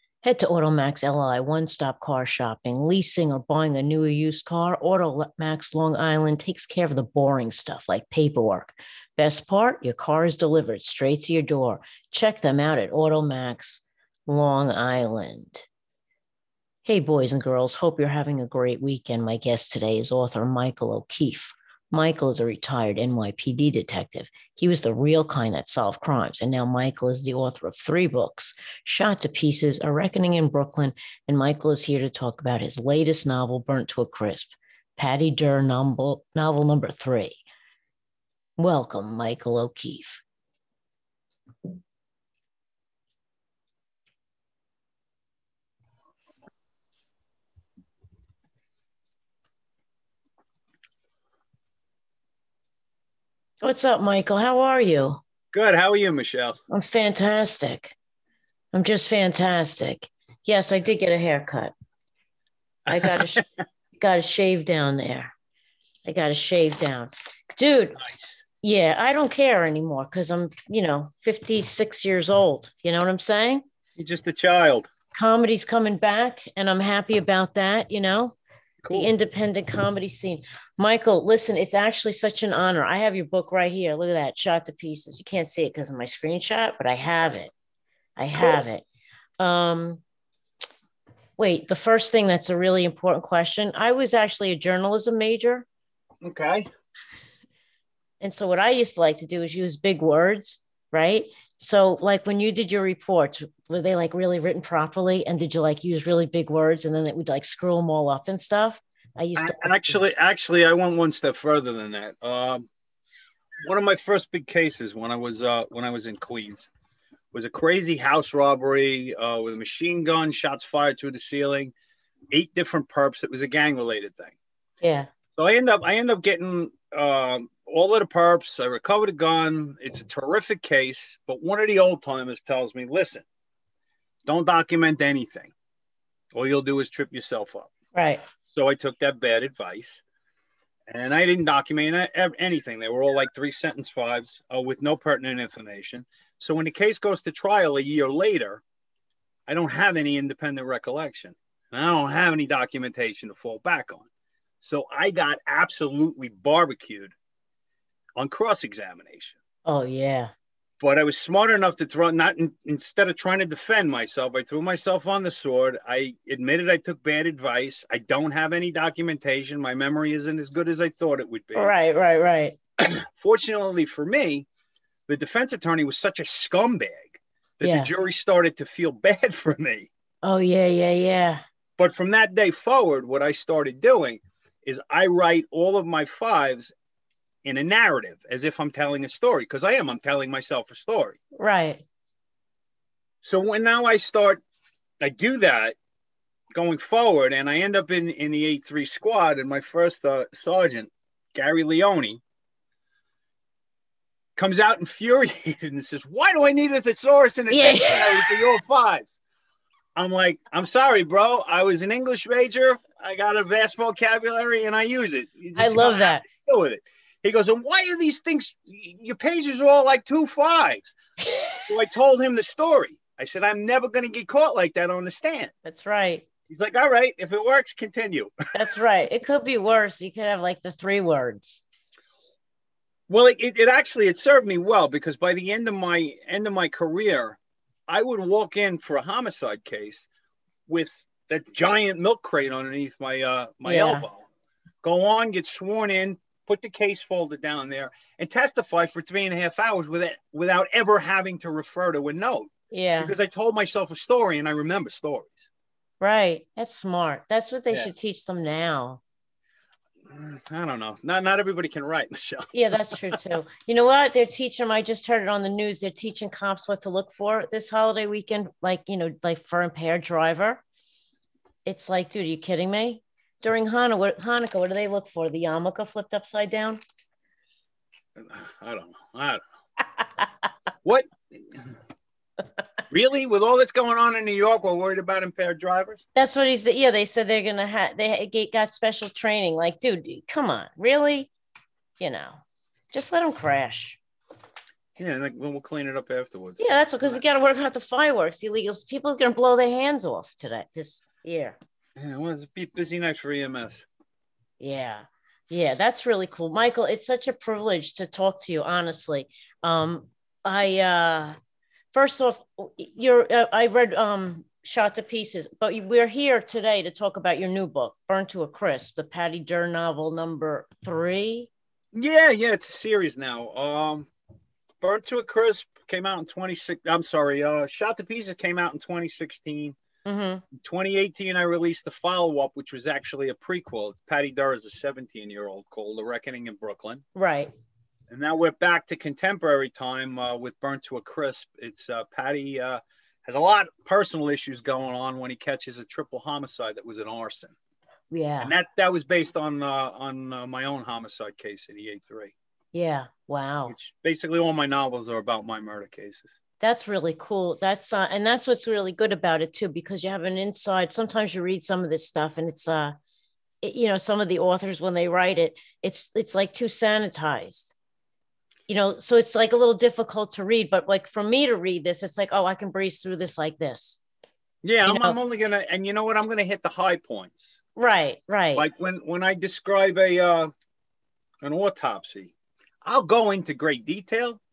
Head to Automax LI, one stop car shopping, leasing, or buying a new or used car. Automax Long Island takes care of the boring stuff like paperwork. Best part, your car is delivered straight to your door. Check them out at Automax Long Island. Hey, boys and girls, hope you're having a great weekend. My guest today is author Michael O'Keefe. Michael is a retired NYPD detective. He was the real kind that solved crimes. And now Michael is the author of three books Shot to Pieces, A Reckoning in Brooklyn. And Michael is here to talk about his latest novel, Burnt to a Crisp, Patty Durr novel, novel number three. Welcome, Michael O'Keefe. What's up, Michael? How are you? Good. How are you, Michelle? I'm fantastic. I'm just fantastic. Yes, I did get a haircut. I got a sh- got a shave down there. I got a shave down. Dude, Nice. yeah, I don't care anymore cuz I'm, you know, 56 years old. You know what I'm saying? You're just a child. Comedy's coming back and I'm happy about that, you know? Cool. the independent comedy scene. Michael, listen, it's actually such an honor. I have your book right here. Look at that, shot to pieces. You can't see it because of my screenshot, but I have it. I have it. Um, wait, the first thing that's a really important question. I was actually a journalism major. okay. And so what I used to like to do is use big words, right? So like when you did your reports, were they like really written properly? And did you like use really big words and then it would like screw them all up and stuff? I used A- to Actually, actually, I went one step further than that. Um, one of my first big cases when I was uh, when I was in Queens was a crazy house robbery uh, with a machine gun, shots fired through the ceiling, eight different perps. It was a gang related thing. yeah. So I end up I end up getting um, all of the perps. I recovered a gun. It's a terrific case, but one of the old timers tells me, "Listen, don't document anything. All you'll do is trip yourself up." Right. So I took that bad advice, and I didn't document a- ev- anything. They were all like three sentence fives uh, with no pertinent information. So when the case goes to trial a year later, I don't have any independent recollection, and I don't have any documentation to fall back on. So I got absolutely barbecued on cross examination. Oh yeah. But I was smart enough to throw not in, instead of trying to defend myself, I threw myself on the sword. I admitted I took bad advice. I don't have any documentation. My memory isn't as good as I thought it would be. Right, right, right. Fortunately for me, the defense attorney was such a scumbag that Yeah. the jury started to feel bad for me. Oh yeah, yeah, yeah. But from that day forward, what I started doing is I write all of my fives in a narrative as if I'm telling a story because I am. I'm telling myself a story. Right. So when now I start, I do that going forward, and I end up in in the eight three squad, and my first uh, sergeant Gary Leone comes out infuriated and says, "Why do I need a thesaurus and a Yeah. dictionary for your fives? I'm like, "I'm sorry, bro. I was an English major. I got a vast vocabulary, and I use it. You I just love that. deal with it." He goes, "And why are these things? Your pages are all like two fives. So I told him the story. I said, I'm never going to get caught like that on the stand. That's right. He's like, all right, if it works, continue. That's right. It could be worse. You could have like the three words. Well, it, it, it actually, it served me well because by the end of my end of my career, I would walk in for a homicide case with that giant milk crate underneath my uh, my Yeah. elbow. Go on, get sworn in, put the case folder down there, and testify for three and a half hours without without ever having to refer to a note Yeah. because I told myself a story and I remember stories. Right. That's smart. That's what they Yeah. should teach them now. Mm, I don't know. Not not everybody can write, Michelle. Yeah, that's true too. You know what? They're teaching them. I just heard it on the news. They're teaching cops what to look for this holiday weekend, like, you know, like for impaired driver. It's like, dude, are you kidding me? During Hanukkah, what, Hanukkah, what do they look for? The yarmulke flipped upside down? I don't know. I don't know. what? really? With all that's going on in New York, we're worried about impaired drivers. That's what he's. Yeah, they said they're gonna have. They ha- get- got special training. Like, dude, come on, really? You know, just let them crash. Yeah, and like, well, we'll clean it up afterwards. Yeah, that's because you got to work out the fireworks. The illegals, people are going to blow their hands off today, this year. Yeah, well, it's a bu- busy night for E EMS. Yeah. Yeah, that's really cool. Michael, it's such a privilege to talk to you, honestly. Um, I, uh, first off, you're, uh, I read um, Shot to Pieces, but you- we're here today to talk about your new book, Burned to a Crisp, the Patty Durr novel number three. Yeah, yeah, it's a series now. Um, Burnt to a Crisp came out in 26. I'm sorry, uh, Shot to Pieces came out in 2016. Mm-hmm. In 2018, I released the follow up, which was actually a prequel. Patty Durr is a 17 year old called The Reckoning in Brooklyn. Right. And now we're back to contemporary time uh, with Burnt to a Crisp. It's uh, Patty uh, has a lot of personal issues going on when he catches a triple homicide that was an arson. Yeah. And that, that was based on, uh, on uh, my own homicide case, 883. Yeah. Wow. which basically all my novels are about my murder cases. That's really cool. That's uh, and that's what's really good about it too, because you have an inside. Sometimes you read some of this stuff, and it's uh, it- you know, some of the authors when they write it, it's it's like too sanitized. You know, so it's like a little difficult to read. But like for me to read this, it's like, oh, I can breeze through this like this. Yeah, You I'm, I'm only gonna, and you know what? I'm gonna hit the high points. Right. Right. Like when when I describe a uh, an autopsy, I'll go into great detail,